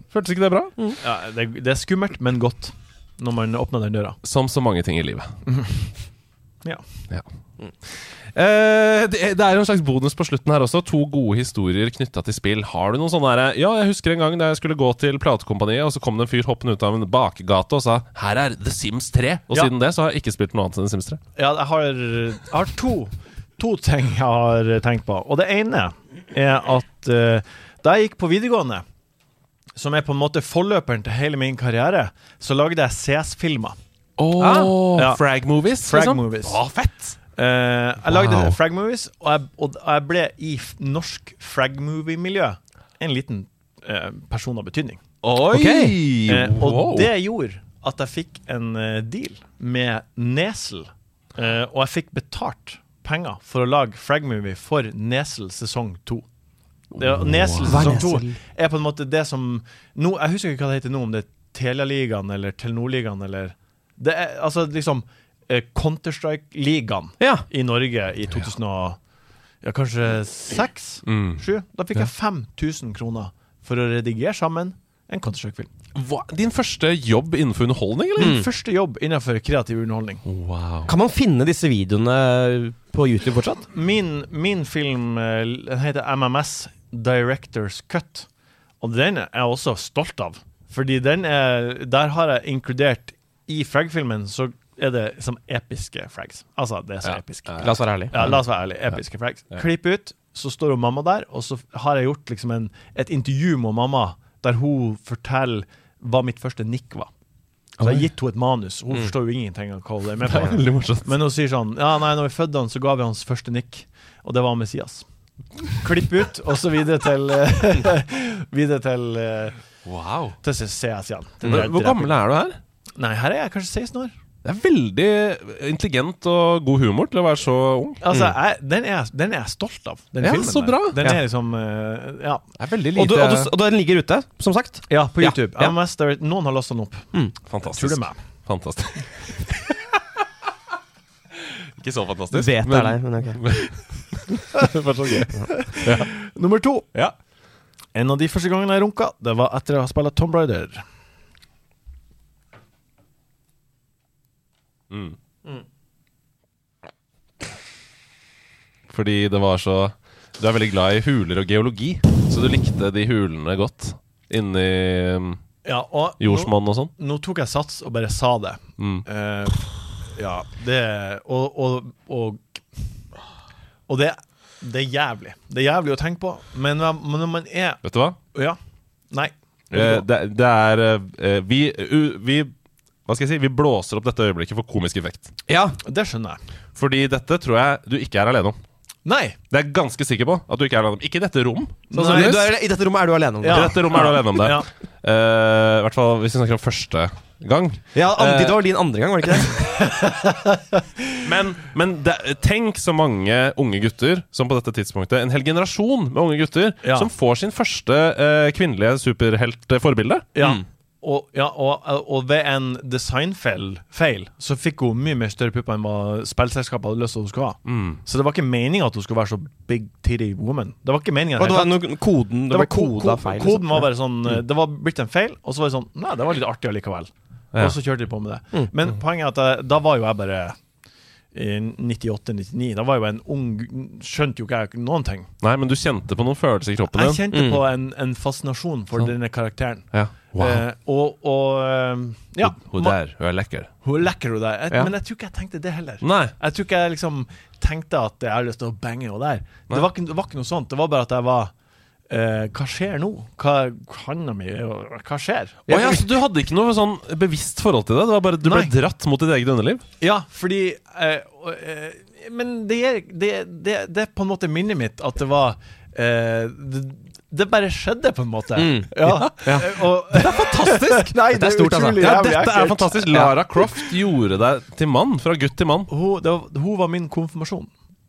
Føltes ikke det bra? Mm. Ja, det, det er skummelt, men godt når man åpner den døra. Som så mange ting i livet. Ja. Ja. Eh, det, det er jo en slags bonus på slutten her også. To gode historier knytta til spill. Har du noen sånne her, Ja, jeg husker en gang da jeg skulle gå til platekompaniet, og så kom det en fyr hoppende ut av en bakgate og sa 'Her er The Sims 3'. Og Ja. siden det så har jeg ikke spilt noe annet enn The Sims 3. ja jeg, har, jeg har to, to ting jeg har tenkt på. Og det ene er at eh, da jeg gikk på videregående, som er på en måte forløperen til hele min karriere, så lagde jeg CS-filmer. Oh, Ja. Frag Movies, Frag liksom? Movies. Å, fett! Eh, jeg lagde Wow. frag movies, og jeg, og jeg ble i f norsk frag movie-miljø en liten eh, person av betydning. Oi! Eh, og wow. det gjorde at jeg fikk en eh, deal med Nesel, eh, og jeg fikk betalt penger for å lage frag movie for Nesel sesong to. Det, Nesel Hva er sesong to Nesel? er på en måte det som nå, Jeg husker ikke hva det heter nå, om det er Telialigaen eller Telenor-ligaen eller Det er altså liksom eh, Counter-Strike-ligaen Ja. i Norge i 2000 og ja, kanskje seks, Mm. sju. Da fikk jeg 5000 kroner for å redigere sammen en Counter-Strike-film. Hva, din første jobb innenfor underholdning, eller? Min første jobb innenfor kreativ underholdning. Mm. Wow. Kan man finne disse videoene på YouTube fortsatt? Min, min film eh, den heter MMS Directors Cut, og den er jeg også stolt av. Fordi den er, der har jeg inkludert I frag-filmen så er det som episke frags. Altså, det er så Ja. episk. Ja. La oss være ærlige. Ja, la oss være ærlige. Episke frags. Klipp ut, så står hun mamma der, og så har jeg gjort liksom en, et intervju med mamma der hun forteller hva mitt første nikk var. Så jeg har gitt henne et manus. Hun forstår jo ingenting av hva det er med Mm. Det er på. veldig morsomt. Men hun sier sånn Ja, nei, når vi fødte han, så ga vi hans første nikk, og det var Messias. Klipp ut, og så videre til Videre til eh, Wow. Til CS igjen. Til Men, drept- hvor gammel er du her? Nei, her er jeg kanskje 16 år. Det er veldig intelligent og god humor til å være så ung. Mm. Altså, jeg, den, er, jeg- den er jeg stolt av, den Ja, filmen. så der. bra. Den Ja. er liksom eh, Ja. Det er veldig Og, du, og, du, og den ligger ute, som sagt? Ja, på Ja, YouTube. ja. MMS Direct. Noen har lasta den opp. fantastisk. Tror det er meg. Fantastisk. Ikke så Du fantastisk. vet det er deg, men ok. fortsatt gøy. Nummer to. Ja. En av de første gangene jeg runka, det var etter å ha spilt Tomb Raider. Fordi det var så Du er veldig glad i huler og geologi, så du likte de hulene godt. Inni mm, Ja, og nå, jordsmonn og sånn. nå tok jeg sats og bare sa det. Mm. Eh, ja, det Og Og, og, og det, det er jævlig. Det er jævlig å tenke på, men når man- når man er Vet du hva? Ja. Nei. Eh, det, det er eh, vi, u, vi Hva skal jeg si? Vi blåser opp dette øyeblikket for komisk effekt. Ja, Det skjønner jeg. Fordi dette tror jeg du ikke er alene om. Nei! Det er jeg ganske sikker på at du ikke er alene om. Ikke i dette rom. Sånn som- Nei. du er, I dette rommet er du alene om det. Ja. I dette rommet er du alene om det. Ja. Eh, I hvert fall hvis vi snakker om første gang. Ja, an- det var din andre gang, var det ikke det? Men, men det, tenk så mange unge gutter som på dette tidspunktet En hel generasjon med unge gutter Ja. som får sin første eh, kvinnelige eh, superheltforbilde. Ja. Mm. Og, ja, og, og ved en designfeil feil, så fikk hun mye mer større pupper enn hva spillselskapet hadde lyst til at hun skulle ha. Mm. Så det var ikke meninga at hun skulle være så big titty woman. Det var ikke meningen, i Og det det hele var tatt. noe, koden det var ko- koda ko- feil. liksom. Koden var bare sånn eh, Det var blitt en feil, og så var det sånn Nei, det var litt artig allikevel. Ja. Og så kjørte de på med det. Mm. Men poenget er at eh, da var jo jeg bare i 98-99, da var jo jeg en ung Skjønte jo ikke jeg noen ting. Nei, men du kjente på noen følelser i kroppen Jeg din. Mm. kjente på en, en fascinasjon Sånn. for denne karakteren. Ja. Wow. Eh, og, og eh, ja, Hun ma- der, hun er lekker. hun er lekker, hun der. Jeg, Ja. Men jeg tror ikke jeg tenkte det heller. Nei. Jeg tror ikke jeg liksom tenkte at jeg har lyst til å bange henne der. Det var, ikke, det var ikke noe sånt. Det var bare at jeg var eh, Hva skjer nå? Hva handa mi er jo- Hva skjer? Å ja, så du hadde ikke noe sånn bevisst forhold til det? Det var bare Du ble Nei. dratt mot ditt eget underliv? Ja, fordi eh, og, eh, Men det er, det, det, det er på en måte minnet mitt at det var eh, det, det bare skjedde, på en måte. Mm. Ja. Eh, Og, det er fantastisk! Nei, Dette er stort, altså. utrolig Ja, jævlig dette er ekkelt. fantastisk. Lara Croft gjorde deg til mann. Fra gutt til mann. Hun, det var, hun var min konfirmasjon.